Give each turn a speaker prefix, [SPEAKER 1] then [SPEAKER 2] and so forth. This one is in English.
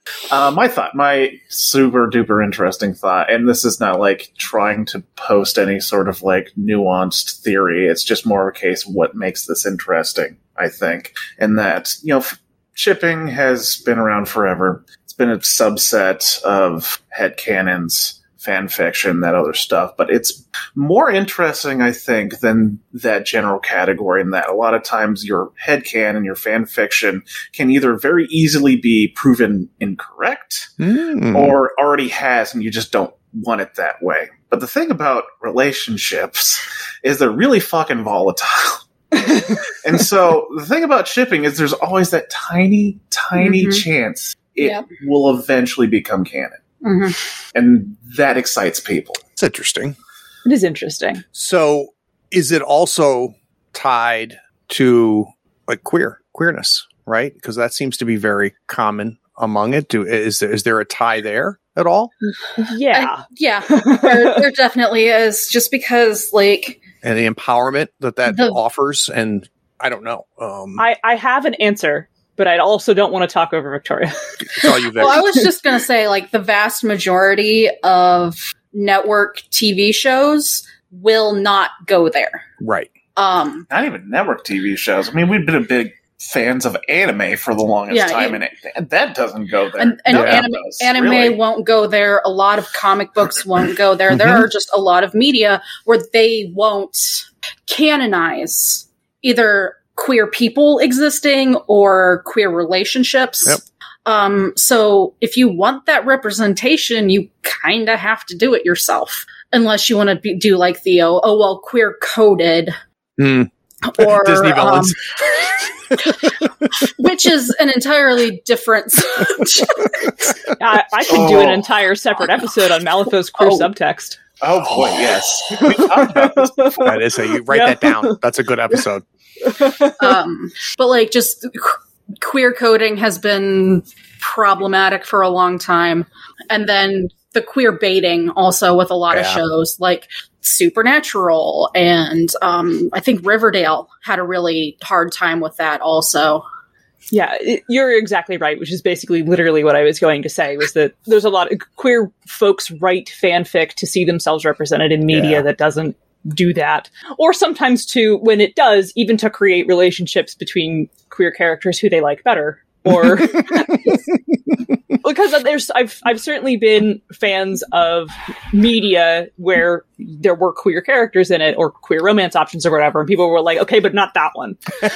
[SPEAKER 1] Uh, my thought, my super duper interesting thought, and this is not like trying to post any sort of like nuanced theory. It's just more of a case of what makes this interesting, I think. And that, you know, f- shipping has been around forever. It's been a subset of headcanons, fan fiction, that other stuff, but it's more interesting, I think, than that general category. In that a lot of times your headcan and your fan fiction can either very easily be proven incorrect
[SPEAKER 2] Hmm.
[SPEAKER 3] Hmm.
[SPEAKER 1] or already has and you just don't want it that way. But the thing about relationships is they're really fucking volatile. and so the thing about shipping is there's always that tiny, tiny
[SPEAKER 3] Mhm.
[SPEAKER 1] chance it
[SPEAKER 3] Yep.
[SPEAKER 1] will eventually become canon.
[SPEAKER 3] Mhm.
[SPEAKER 1] And that excites people.
[SPEAKER 2] It's interesting.
[SPEAKER 4] it is interesting.
[SPEAKER 2] So, is it also tied to like queer queerness, right? Because that seems to be very common among it? Do is there, is there a tie there at all?
[SPEAKER 4] Yeah.
[SPEAKER 3] Yeah, there, there definitely is. Just because, like,
[SPEAKER 2] And the empowerment that that
[SPEAKER 3] The-
[SPEAKER 2] offers, and I don't know. Um,
[SPEAKER 4] I, I have an answer, but I also don't want to talk over Victoria.
[SPEAKER 2] it's all you, Vic.
[SPEAKER 3] well, I was just gonna say, like, the vast majority of network TV shows will not go there.
[SPEAKER 2] right?
[SPEAKER 3] Um,
[SPEAKER 1] Not even network TV shows. I mean, we've been a big fans of anime for the longest
[SPEAKER 3] Yeah,
[SPEAKER 1] time,
[SPEAKER 3] you-
[SPEAKER 1] and, it, and that doesn't go there.
[SPEAKER 3] And- and
[SPEAKER 1] None of
[SPEAKER 3] anime-
[SPEAKER 1] those,
[SPEAKER 3] anime
[SPEAKER 1] really.
[SPEAKER 3] won't go there. A lot of comic books won't go there. There
[SPEAKER 2] Mhm.
[SPEAKER 3] are just a lot of media where they won't canonize either queer people existing or queer relationships.
[SPEAKER 2] Yep.
[SPEAKER 3] Um, so if you want that representation, you kind of have to do it yourself. Unless you want to be, do like Theo, oh well, queer coded
[SPEAKER 2] Hmm.
[SPEAKER 3] or
[SPEAKER 2] Disney
[SPEAKER 3] um,
[SPEAKER 2] villains.
[SPEAKER 3] which is an entirely different
[SPEAKER 4] I, I could do an
[SPEAKER 1] Oh.
[SPEAKER 4] entire separate episode on Malifaux's queer
[SPEAKER 3] Oh.
[SPEAKER 4] subtext.
[SPEAKER 1] Oh boy, yes. We've talked about this before.
[SPEAKER 2] that is a, you write
[SPEAKER 4] Yeah.
[SPEAKER 2] that down. That's a good episode.
[SPEAKER 3] um, but like just qu- queer coding has been problematic for a long time and then the queer baiting also with a lot of
[SPEAKER 2] Yeah.
[SPEAKER 3] shows like supernatural and um, i think riverdale had a really hard time with that also
[SPEAKER 4] Yeah, it- you're exactly right, which is basically literally what I was going to say was that there's a lot of queer folks write fanfic to see themselves represented in media
[SPEAKER 2] Yeah.
[SPEAKER 4] that doesn't do that. Or sometimes to when it does, even to create relationships between queer characters who they like better. Or because there's I've I've certainly been fans of media where there were queer characters in it or queer romance options or whatever, and people were like, okay, but not that one.